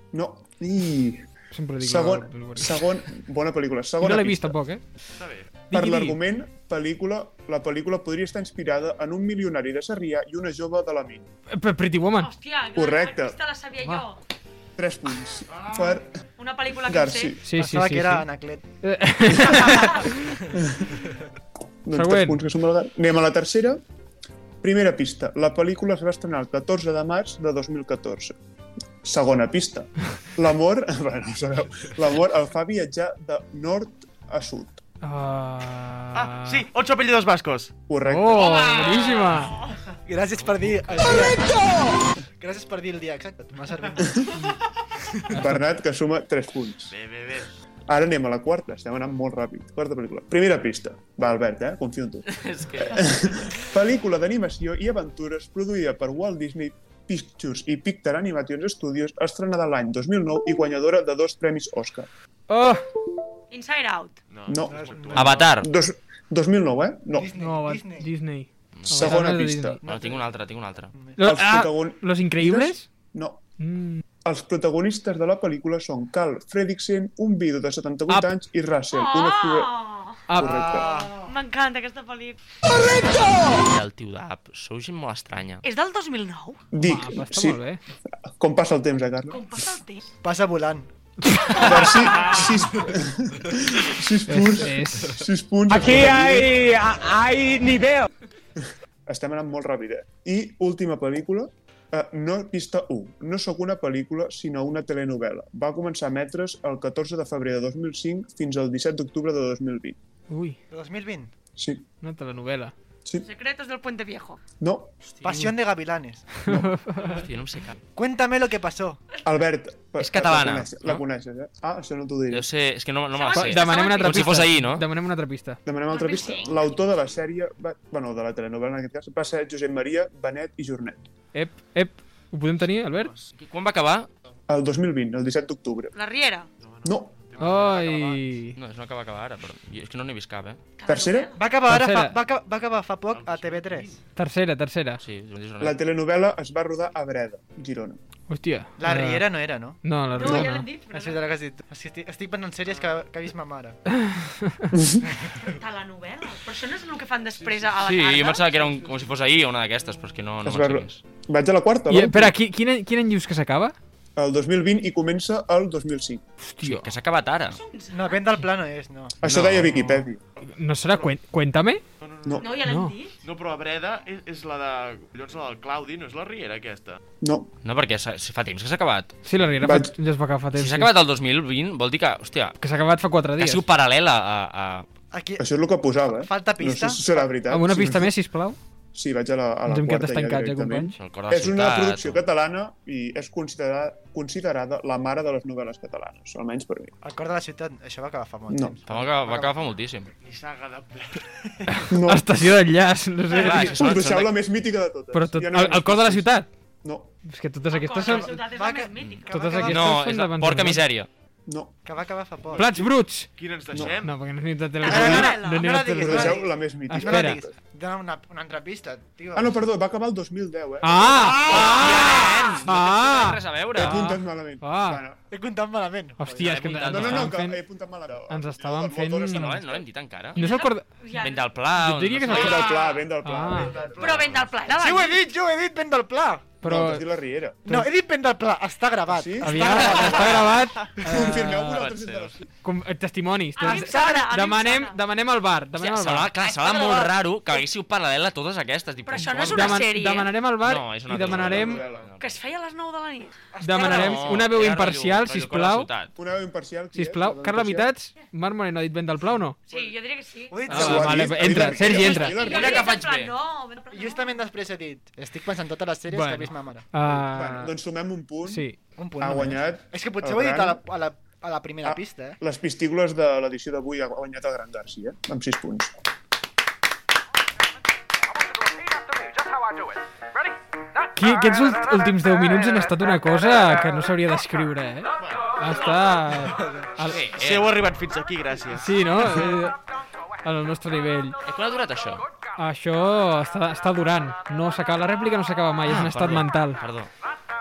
No. I... Sempre dic Segon, Love Actually. segon, bona pel·lícula. Jo Segona no l'he vist, pista. tampoc, eh? Per Digui, digui. l'argument, pel·lícula, la pel·lícula podria estar inspirada en un milionari de Sarrià i una jove de la Min. Eh, Pe- Pretty Woman. Hòstia, Correcte. aquesta la sabia Va. jo. Tres punts per Una pel·lícula que Garci. no Sí, sé. sí, Pensava sí. que era sí. Anaclet. Eh, Doncs tres Següent. punts que som del Gar- Anem a la tercera. Primera pista. La pel·lícula es va estrenar el 14 de març de 2014. Segona pista. L'amor... Bueno, ho sabeu. L'amor el fa viatjar de nord a sud. Ah, sí, ocho apellidos vascos. Correcte. Oh, boníssima. Gràcies per dir... el dia. Gràcies per dir el dia exacte. M'ha servit. Bernat, que suma 3 punts. Bé, bé, bé. Ara anem a la quarta, estem anant molt ràpid. Quarta pel·lícula. Primera pista. Va, Albert, eh? Confio en tu. És que... pel·lícula d'animació i aventures produïda per Walt Disney Pictures i Picture Animation Studios, estrenada l'any 2009 i guanyadora de dos premis Oscar. Oh! Inside Out. No. Avatar. Dos, 2009, eh? No. No, va, Disney. Segona Avatar de pista. Disney. Bueno, tinc una altra, tinc una altra. Lo- Els ah, protagon- ¿Los Increíbles? No. Mm. Els protagonistes de la pel·lícula són Carl Fredricksen, un vidu de 78 anys, i Russell, un actor... Ah. Correcte. M'encanta aquesta pel·lícula. El tio d'App. Sou gent molt estranya. Eh. És del 2009? Dic, Ah, però està sí, molt bé. com passa el temps, eh, Carla? Com passa el temps? Passa volant. Garci, 6 sis punts. és- 6 punts. hay nivel. Estem anant molt ràpid, eh? I última pel·lícula, eh, no pista 1. No sóc una pel·lícula, sinó una telenovela. Va començar a emetre's el 14 de febrer de 2005 fins al 17 d'octubre de 2020. Uy, 2020. Sí. una telenovela. Secretos del Puente Viejo. No. Pasión de gavilanes. Hòstia, no em sé cap. Cuéntame lo que pasó. Albert, per- És catalana, la coneixes, la no? coneixes, eh? Ah, això no t'ho diré. Jo sé, és que no, no me la Va, sé. demanem una altra Com si pista. fos ahir, no? Demanem una altra pista. Demanem altra pista. L'autor de la sèrie, va... bueno, de la telenovela en aquest cas, va ser Josep Maria Benet i Jornet. Ep, ep. Ho podem tenir, Albert? Quan va acabar? El 2020, el 17 d'octubre. La Riera. No. Ai... No, és no que va acabar ara, però jo és que no n'he vist cap, eh? Tercera? Va acabar, ara fa, Tercera. va, aca- va acabar fa poc a TV3. Tercera, tercera. Sí, La telenovela es va rodar a Breda, Girona. Hòstia. Ah. La Riera no era, no? No, la No, ja Riera l'hem no. dit, però És veritat que has dit. tu. És que Estic, estic pensant en sèries que, que ha vist ma mare. Telenovel·la. Però això no és el que fan després a Ah, la Sí, tarda? jo pensava que era un, com si fos ahir o una d'aquestes, però és que no, no Es me'n va sé ro- quines. Vaig a la quarta, I, va? espera, qui, quin, any- quin any dius que s'acaba? El 2020 i comença el 2005. Hòstia. Que s'ha acabat ara. No, vent del plano és, no. Això No. deia Viquipèdia. No serà cuen Cuéntame? No, No, ja l'hem No. dit. No, però a Breda és, és la de... Collons, la del Claudi, no és la Riera aquesta. no. No, perquè s'ha- si fa temps que s'ha acabat. Sí, la Riera fa, Vaig- ja es va acabar fa temps. Si s'ha sí. acabat el 2020, vol dir que, hòstia, Que s'ha acabat fa 4 que ha dies. sigut paral·lela a... a... Aquí, Això és el que posava, eh? Falta pista? No sé si serà veritat. Amb una Sí. pista més, sisplau. Sí, vaig a la, a la Ens hem quedat quarta ja estancats, eh, directament. companys? El cor de la És una ciutat, producció o- catalana i és considerada, considerada la mare de les novel·les catalanes, almenys per mi. al cor de la ciutat, això va acabar fa molt No. temps. Fa molt que va acabar fa moltíssim. Nissaga de Breda. No. Estació d'enllaç, no sé. Clar, és que són- Us deixeu són la més mítica de totes. Però tot, Ja el, no hi ha el cor de la ciutat? No, És que totes aquestes Cosa, són... la ciutat és Va la que- més mítica. Totes Totes aquestes aquestes No, és són la d'abans. porca misèria. no. Que va acabar fa poc. Plats bruts! Quina ens deixem? No, perquè no és ni de Ara, televisió. ara, No, no, no la no, diguis, Us no, ara. deixeu la més mítica. No la Espera. diguis. Dóna'm una, una altra pista, tio. Ah, no, perdó, va acabar el 2010, eh? Ah! Ah! Res a veure. Ah! T'apuntes malament. Ah. Bueno, He comptat malament. Hòstia, és que ens No, no, no, estàvem que eh, fent... he apuntat malament. Ens estàvem fent... No, no l'hem dit encara. No és el cor... Vent del Pla, Jo diria que és no el sé. Vent del Pla, Vent del Pla, Vent del Però ben del pla, era Sí, ho he abans. dit, jo ho he dit, vent del pla. Però... No, t'has dit la Riera. No, he dit vent del pla, està gravat. Sí? Aviam, eh, està gravat. Confirmeu vosaltres. Com, eh, testimonis. A mi em sona, a mi em demanem, demanem el bar. Demanem Hòstia, el bar. serà, clar, serà molt raro que haguéssiu paral·lel a totes aquestes. Tipo, Però això no és una Deman- sèrie. Demanarem el bar No, és una i demanarem, Que es feia a les 9 de la nit. demanarem No, una veu era imparcial, rotllo- rotllo sisplau. Cor de Ciutat. Una veu imparcial. qui és? Sisplau, Una veu Carla imparcial? Mitats, Marc Moreno ha dit vent del pla o no? Sí, jo diria que sí. Ho he dit Ah, segur. vale, Ho he dit, entra, ho he dit, Sergi, ho he dit, entra. ho he dit. Jo Mira que diria faig en plan, bé. No, ben del pla. Justament després he dit, estic pensant totes les sèries que ha vist ma mare. ah, Bueno, doncs sumem un punt. Sí. Un punt Ha només. guanyat. És que potser el ho he dit a la, gran- a la, a la primera Ah. pista, eh? Les pistícules de l'edició d'avui ha guanyat el Gran Garcia, amb 6 punts. Qui, aquests ult- últims 10 minuts han estat una cosa que no s'hauria d'escriure, eh? Està... El... Sí, eh. heu arribat fins aquí, gràcies. Sí, no? Eh, Al nostre nivell. Eh, Quan ha durat això? Això està, està durant. No s'acaba, la rèplica no s'acaba mai, és un estat Ah, perdó, mental. Perdó.